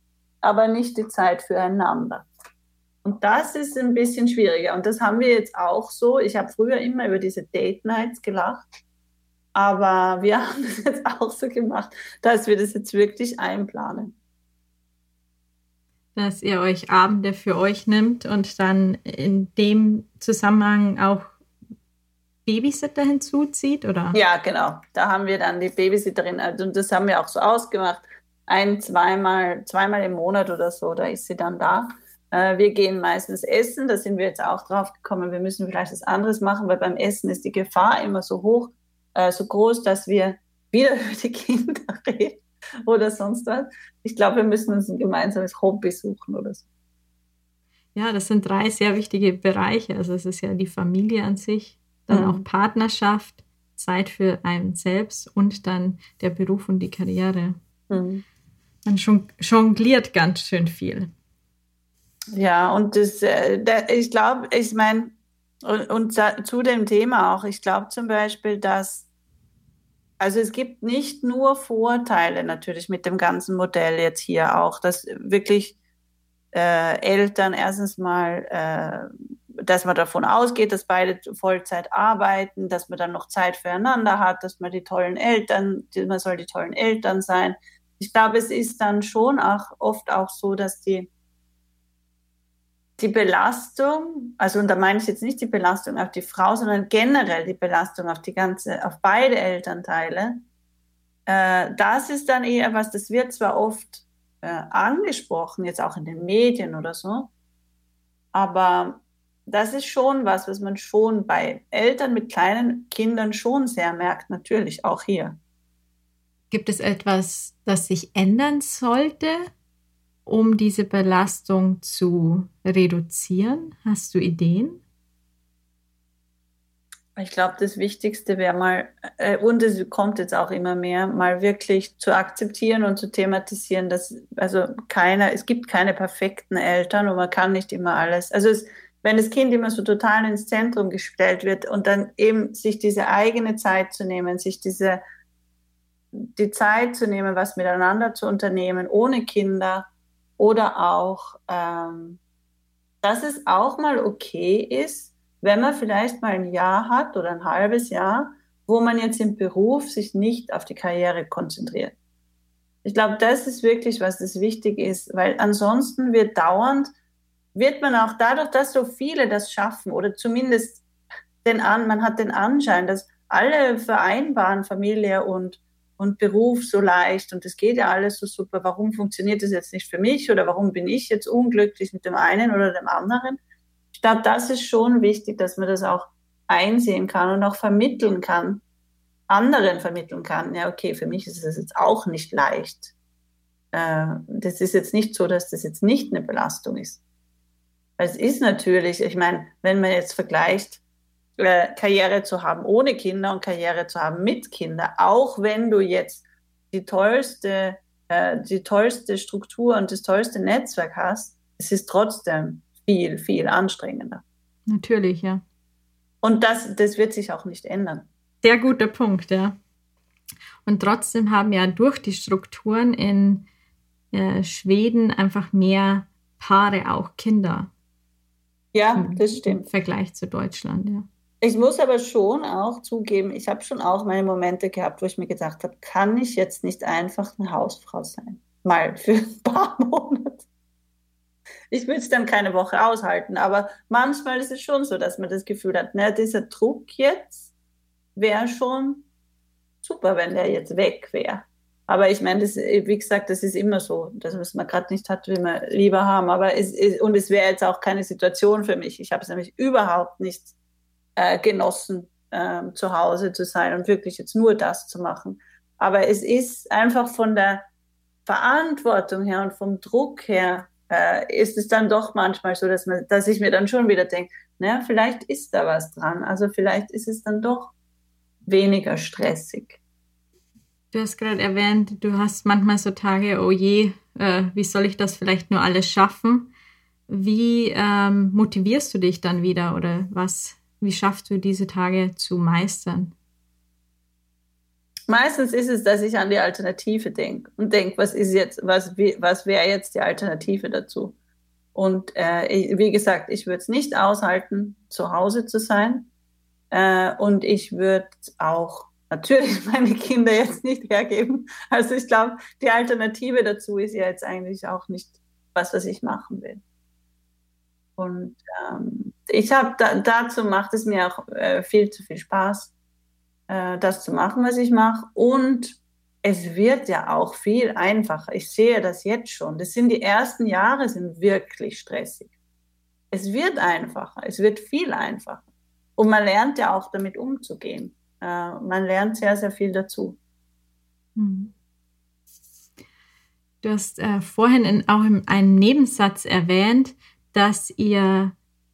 aber nicht die Zeit füreinander. Und das ist ein bisschen schwieriger. Und das haben wir jetzt auch so. Ich habe früher immer über diese Date Nights gelacht. Aber wir haben das jetzt auch so gemacht, dass wir das jetzt wirklich einplanen. Dass ihr euch Abende für euch nimmt und dann in dem Zusammenhang auch Babysitter hinzuzieht, oder? Ja, genau. Da haben wir dann die Babysitterin, also, und das haben wir auch so ausgemacht ein, zweimal, zweimal im Monat oder so, da ist sie dann da. Äh, wir gehen meistens essen, da sind wir jetzt auch drauf gekommen, wir müssen vielleicht was anderes machen, weil beim Essen ist die Gefahr immer so hoch, äh, so groß, dass wir wieder über die Kinder reden oder sonst was. Ich glaube, wir müssen uns ein gemeinsames Hobby suchen oder so. Ja, das sind drei sehr wichtige Bereiche. Also es ist ja die Familie an sich, dann mhm. auch Partnerschaft, Zeit für einen selbst und dann der Beruf und die Karriere. Mhm. Man jongliert ganz schön viel. Ja, und das, äh, ich glaube, ich meine, und, und, zu dem Thema auch, ich glaube zum Beispiel, dass, also es gibt nicht nur Vorteile natürlich mit dem ganzen Modell jetzt hier auch, dass wirklich äh, Eltern erstens mal, äh, dass man davon ausgeht, dass beide Vollzeit arbeiten, dass man dann noch Zeit füreinander hat, dass man die tollen Eltern, man soll die tollen Eltern sein, ich glaube, es ist dann schon auch oft auch so, dass die, die Belastung, also und da meine ich jetzt nicht die Belastung auf die Frau, sondern generell die Belastung auf die ganze, auf beide Elternteile, äh, das ist dann eher was, das wird zwar oft äh, angesprochen, jetzt auch in den Medien oder so, aber das ist schon was, was man schon bei Eltern mit kleinen Kindern schon sehr merkt, natürlich auch hier. Gibt es etwas, das sich ändern sollte, um diese Belastung zu reduzieren? Hast du Ideen? Ich glaube, das Wichtigste wäre mal, äh, und es kommt jetzt auch immer mehr, mal wirklich zu akzeptieren und zu thematisieren, dass also keiner, es gibt keine perfekten Eltern und man kann nicht immer alles. Also es, wenn das Kind immer so total ins Zentrum gestellt wird und dann eben sich diese eigene Zeit zu nehmen, sich diese die Zeit zu nehmen, was miteinander zu unternehmen, ohne Kinder oder auch, ähm, dass es auch mal okay ist, wenn man vielleicht mal ein Jahr hat oder ein halbes Jahr, wo man jetzt im Beruf sich nicht auf die Karriere konzentriert. Ich glaube, das ist wirklich, was das wichtig ist, weil ansonsten wird dauernd, wird man auch dadurch, dass so viele das schaffen oder zumindest den an, man hat den Anschein, dass alle vereinbaren Familie und und Beruf so leicht und es geht ja alles so super. Warum funktioniert das jetzt nicht für mich oder warum bin ich jetzt unglücklich mit dem einen oder dem anderen? Ich glaube, das ist schon wichtig, dass man das auch einsehen kann und auch vermitteln kann, anderen vermitteln kann. Ja, okay, für mich ist es jetzt auch nicht leicht. Äh, das ist jetzt nicht so, dass das jetzt nicht eine Belastung ist. Es ist natürlich, ich meine, wenn man jetzt vergleicht, äh, Karriere zu haben ohne Kinder und Karriere zu haben mit Kindern, auch wenn du jetzt die tollste, äh, die tollste Struktur und das tollste Netzwerk hast, es ist trotzdem viel, viel anstrengender. Natürlich, ja. Und das, das wird sich auch nicht ändern. Sehr guter Punkt, ja. Und trotzdem haben ja durch die Strukturen in äh, Schweden einfach mehr Paare auch Kinder. Ja, das stimmt. Im Vergleich zu Deutschland, ja. Ich muss aber schon auch zugeben, ich habe schon auch meine Momente gehabt, wo ich mir gedacht habe, kann ich jetzt nicht einfach eine Hausfrau sein? Mal für ein paar Monate. Ich will es dann keine Woche aushalten, aber manchmal ist es schon so, dass man das Gefühl hat, na, dieser Druck jetzt wäre schon super, wenn der jetzt weg wäre. Aber ich meine, wie gesagt, das ist immer so, dass man es gerade nicht hat, wie wir lieber haben. Aber es, es und es wäre jetzt auch keine Situation für mich. Ich habe es nämlich überhaupt nicht äh, genossen, äh, zu Hause zu sein und wirklich jetzt nur das zu machen. Aber es ist einfach von der Verantwortung her und vom Druck her, äh, ist es dann doch manchmal so, dass, man, dass ich mir dann schon wieder denke, naja, vielleicht ist da was dran. Also vielleicht ist es dann doch weniger stressig. Du hast gerade erwähnt, du hast manchmal so Tage, oh je, äh, wie soll ich das vielleicht nur alles schaffen? Wie ähm, motivierst du dich dann wieder oder was wie schaffst du diese Tage zu meistern? Meistens ist es, dass ich an die Alternative denke und denke, was ist jetzt, was, was wäre jetzt die Alternative dazu? Und äh, wie gesagt, ich würde es nicht aushalten, zu Hause zu sein. Äh, und ich würde auch natürlich meine Kinder jetzt nicht hergeben. Also ich glaube, die Alternative dazu ist ja jetzt eigentlich auch nicht was, was ich machen will. Und ähm, ich habe da, dazu macht es mir auch äh, viel zu viel Spaß, äh, das zu machen, was ich mache. Und es wird ja auch viel einfacher. Ich sehe das jetzt schon. Das sind die ersten Jahre sind wirklich stressig. Es wird einfacher. Es wird viel einfacher. Und man lernt ja auch damit umzugehen. Äh, man lernt sehr, sehr viel dazu. Hm. Du hast äh, vorhin in, auch in einem Nebensatz erwähnt, dass ihr